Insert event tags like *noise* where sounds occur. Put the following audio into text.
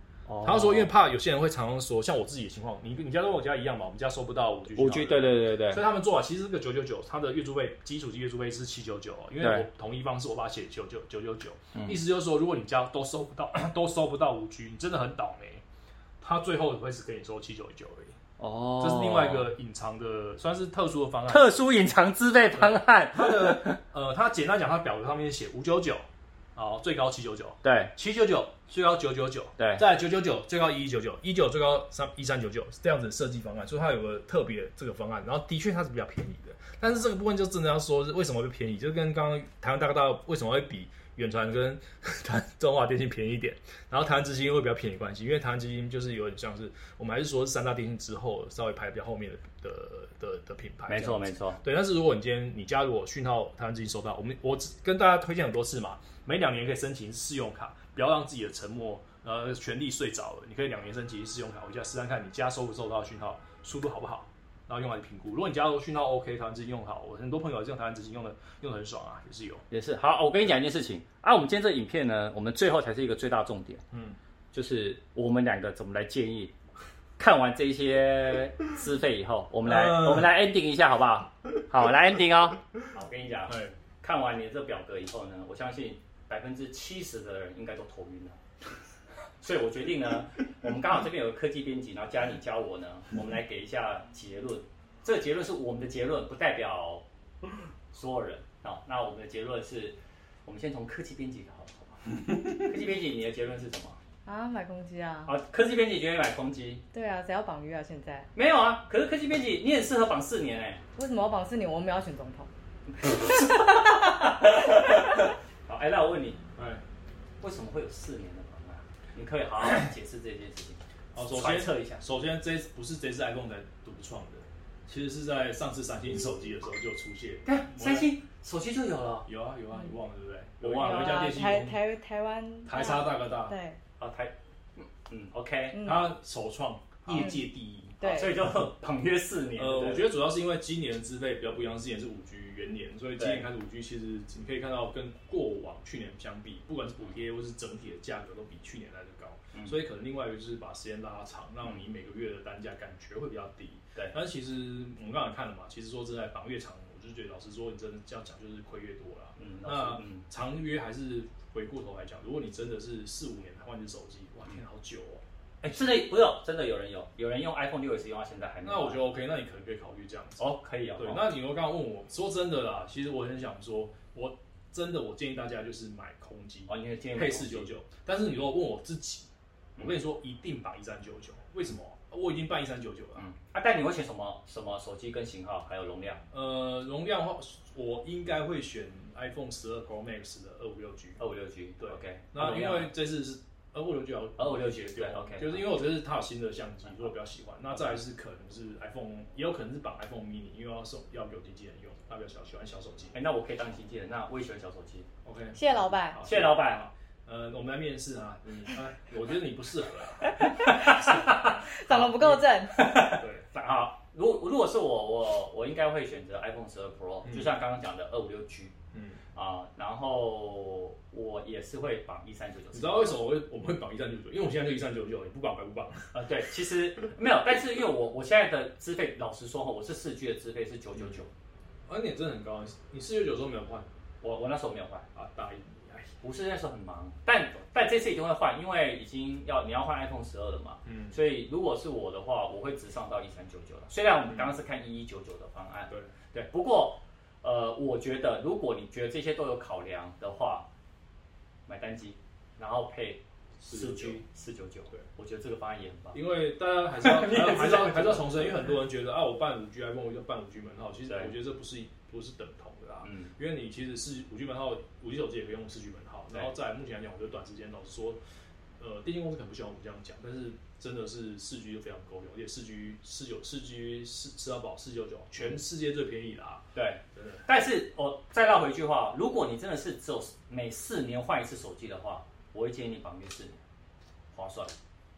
哦他说，因为怕有些人会常常说，像我自己的情况，你你家跟我家一样嘛，我们家收不到五 G。五 G，对对。对对对所对，以他们做法其实这个九九九，它的月租费基础级月租费是七九九，因为对我同一方式我把它写九九九九九，意思就是说，如果你家都收不到 *coughs* 都收不到五 G，你真的很倒霉，他最后会是跟你收七九九而已，哦这是另外一个隐藏的，算是特殊 *laughs* 的方案。特殊隐藏资费方案， *laughs* 它的呃，它简单讲，它表格上面写五九九，哦，最高七九九，对七九九最高九九九，对再九九九最高一一九九，一九最高三一三九九，是这样子的设计方案，所以它有个特别这个方案，然后的确它是比较便宜的，但是这个部分就真的要说是为什么会便宜，就跟刚刚台湾大哥大为什么会比远传跟 *laughs* 台中华电信便宜一点，然后台湾之星会比较便宜的关系，因为台湾之星就是有点像是我们还是说是三大电信之后稍微排比较后面的的的的品牌，没错没错，对，但是如果你今天你家如果讯号台湾之星收到，我们我只跟大家推荐很多次嘛，每两年可以申请试用卡，不要让自己的沉默呃权利睡着了。你可以两年申请试用卡，我就试看看你家收不收到讯号，速度好不好，然后用来评估。如果你家的讯号 OK，台湾之星用好，我很多朋友是用台湾之星用的用的很爽啊，也是有。也是好。我跟你讲一件事情啊，我们今天这影片呢，我们最后才是一个最大重点，嗯，就是我们两个怎么来建议。看完这些资费以后，我们来、嗯我们来 ending 一下好不好？好，来 ending 哦。 *laughs* 好，我跟你讲，哎，看完你这表格以后呢，我相信百分之七十的人应该都头晕了。所以我决定呢，我们刚好这边有个科技编辑，然后加你加我呢，我们来给一下结论。这个结论是我们的结论，不代表所有人啊、好那我们的结论是，我们先从科技编辑好了，好吧？科技编辑，你的结论是什么？啊，买公鸡啊，好，科技编辑决定买公鸡？对啊，谁要绑鱼啊？现在没有啊，可是科技编辑你很适合绑四年哎、为什么要绑四年？我们要选总统，好，哎，那我问你，哎，为什么会有四年的方案？你可以好好解释这件事情。好，首揣先测一下，首先这不是这次 iPhone 才独创的，其实是在上次三星手机的时候就出现。看三星手机就有了。有啊有啊，你忘了对不对？我忘了有一家电信台公司台台湾台差大哥大，对，啊，台，嗯嗯，OK，嗯他首创业界第一。对好所以就绑约四年。呃，我觉得得主要是因为今年的资费比较不一样，之前是五 G 元年，所以今年开始五 G，其实你可以看到跟过往去年相比，不管是补贴或是整体的价格都比去年来的高，嗯所以可能另外一个就是把时间拉长，让你每个月的单价感觉会比较低。对但是其实我们刚才看了嘛，其实说真的，绑越长，我就觉得老实说，你真的这样讲就是亏越多了。嗯，那那嗯，长约还是回过头来讲，如果你真的是四五年才换一只手机，哇，天，好久哦。哎，真的不用，真的有人有，有人用 iPhone 六 S 用到现在还没有。那我觉得 OK，那你可能可以考虑这样子。哦，可以啊。对哦，那你又刚刚问我，说真的啦，其实我很想说，我真的我建议大家就是买空机哦，你的建议配四九九，但是你如果问我自己，我跟你说一定把一三九九，为什么？我已经办一三九九了，嗯，啊，但你会选什么什么手机跟型号，还有容量？呃，容量的话，我应该会选 iPhone 十二 Pro Max 的二五六 G，二五六 G，对 OK。那容因量为这次是二五六 G 啊二五六 G 对啊 OK 嗯就是因为我觉得是它有新的相机，所以我比较喜欢。那再来是可能是 iPhone，也有可能是绑 iPhone mini，因为要手要给我经纪人用，他比较喜欢喜欢小手机。哎、那我可以当经纪人，那我也喜欢小手机。 OK，谢谢老板。好谢谢老板。嗯好呃，我们来面试啊，你哎，我觉得你不适合 *laughs* 啊。长得不够正，对，好，啊如果如果是我，我我应该会选择 iPhone 十二 Pro，、嗯就像刚刚讲的二五六 G 嗯，啊，然后我也是会绑一三九九。你知道为什么我会我们会绑一三九九？因为我现在就一三九九，你不绑白不绑。呃，对，其实没有，但是因为我我现在的资费，老实说哈，我是四 G 的资费是九九九，啊，你也真的很高，你你四九九的时候没有换我我那时候没有换，啊？大一，哎，不是那时候很忙，但但这次一定会换，因为已经要你要换 iPhone 十二了嘛，嗯，所以如果是我的话，我会直上到一三九九了。虽然我们刚刚是看一一九九的方案，对，对，不过呃，我觉得如果你觉得这些都有考量的话，买单机，然后配四 G 四九九，对，我觉得这个方案也很棒。因为大家还 *laughs* 是要还你也是是还是这要样还是要重申，因为很多人觉得啊，我办五 G iPhone 我就办五 G 门号，其实对我觉得这不是不是等同的啊。嗯，因为你其实是五 G 门号，五 G 手机也可以用四 G 门号。对然后在目前来讲，我觉得短时间老实说，呃，电信公司可能不希望我们这样讲，但是真的是四 G 就非常够用，而且四 G 四九四 G 四吃到饱四九九，全世界最便宜的啊，对。真的。但是我再绕回一句话，如果你真的是只有每四年换一次手机的话，我会建议你绑约四年，划算。